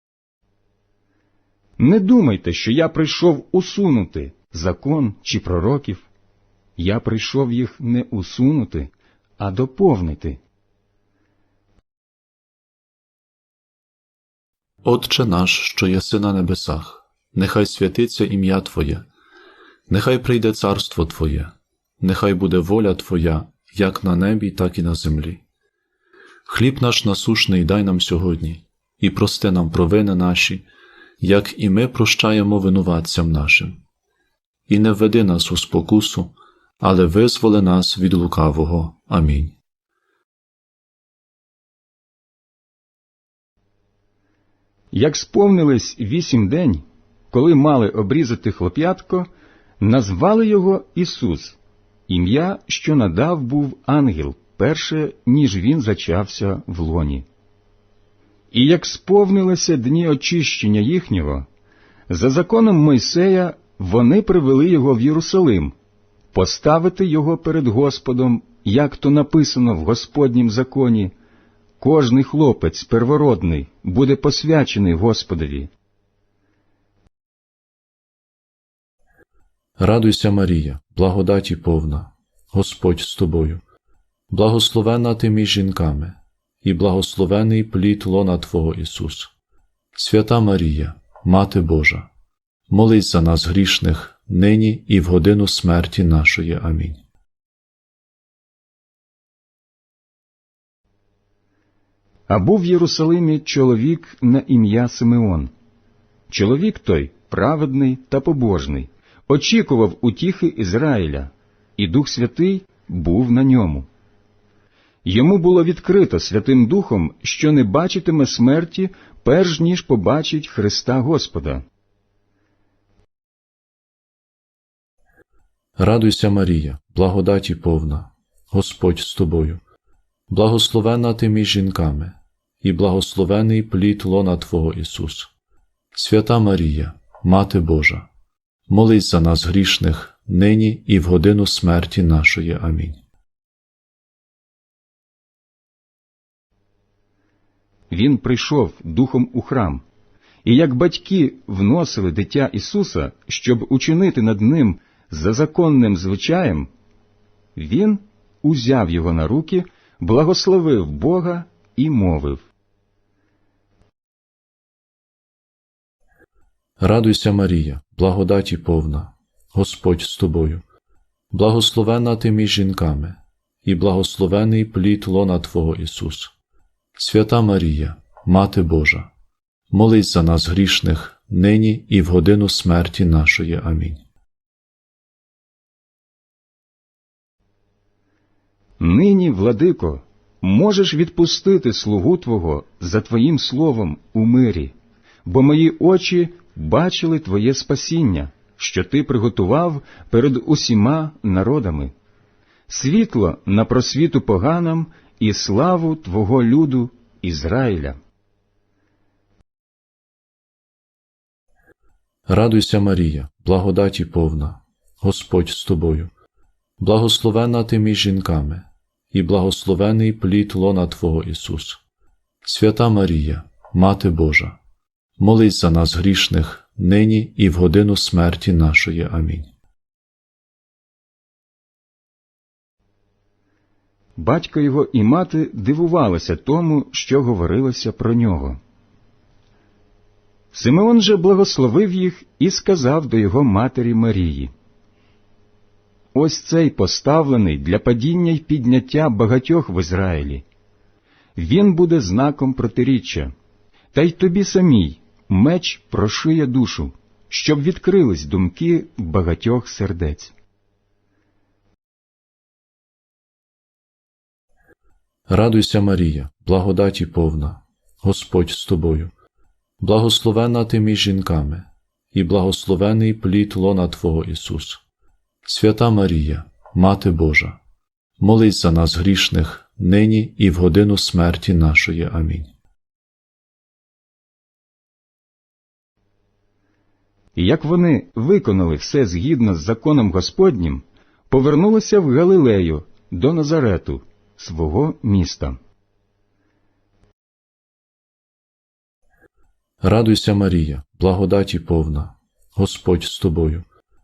Не думайте, що я прийшов усунути закон чи пророків. Я прийшов їх не усунути, а доповнити. Отче наш, що єси на небесах, нехай святиться ім'я Твоє, нехай прийде царство Твоє, нехай буде воля Твоя, як на небі, так і на землі. Хліб наш насушний дай нам сьогодні, і прости нам провини наші, як і ми прощаємо винуватцям нашим. І не введи нас у спокусу, але визволи нас від лукавого. Амінь. Як сповнились вісім день, коли мали обрізати хлоп'ятко, назвали його Ісус, ім'я, що надав був ангел, перше, ніж він зачався в лоні. І як сповнилися дні очищення їхнього, за законом Мойсея вони привели його в Єрусалим, поставити його перед Господом, як то написано в Господнім законі, кожний хлопець первородний буде посвячений Господові. Радуйся, Марія, благодаті повна, Господь з тобою, благословена ти між жінками, і благословений плід лона Твого Ісус. Свята Марія, Мати Божа, молись за нас грішних, нині і в годину смерті нашої. Амінь. А був в Єрусалимі чоловік на ім'я Симеон. Чоловік той праведний та побожний, очікував утіхи Ізраїля, і Дух Святий був на ньому. Йому було відкрито Святим Духом, що не бачитиме смерті, перш ніж побачить Христа Господа. Радуйся, Марія, благодаті повна, Господь з тобою, благословена ти між жінками, і благословений плід лона Твого Ісус. Свята Марія, Мати Божа, молись за нас грішних, нині і в годину смерті нашої. Амінь. Він прийшов духом у храм, і як батьки вносили дитя Ісуса, щоб учинити над ним за законним звичаєм, він узяв його на руки, благословив Бога і мовив. Радуйся, Марія, благодаті повна, Господь з тобою, благословена ти між жінками, і благословений плід лона Твого Ісус. Свята Марія, Мати Божа, молись за нас грішних, нині і в годину смерті нашої. Амінь. Нині, владико, можеш відпустити слугу Твого за Твоїм словом у мирі, бо мої очі бачили Твоє спасіння, що Ти приготував перед усіма народами, світло на просвіту поганам і славу Твого люду Ізраїля. Радуйся, Марія, благодаті повна, Господь з тобою, благословена ти між жінками, і благословений плід лона Твого Ісус. Свята Марія, Мати Божа, молись за нас грішних, нині і в годину смерті нашої. Амінь. Батько його і мати дивувалися тому, що говорилося про нього. Симеон же благословив їх і сказав до його матері Марії. Ось цей поставлений для падіння й підняття багатьох в Ізраїлі. Він буде знаком протиріччя, та й тобі самій меч прошиє душу, щоб відкрились думки багатьох сердець. Радуйся, Марія, благодаті повна, Господь з тобою, благословена ти між жінками, і благословений плід лона Твого Ісус. Свята Марія, Мати Божа, молись за нас грішних, нині і в годину смерті нашої. Амінь. І як вони виконали все згідно з законом Господнім, повернулася в Галилею до Назарету, свого міста. Радуйся, Марія, благодаті повна, Господь з тобою,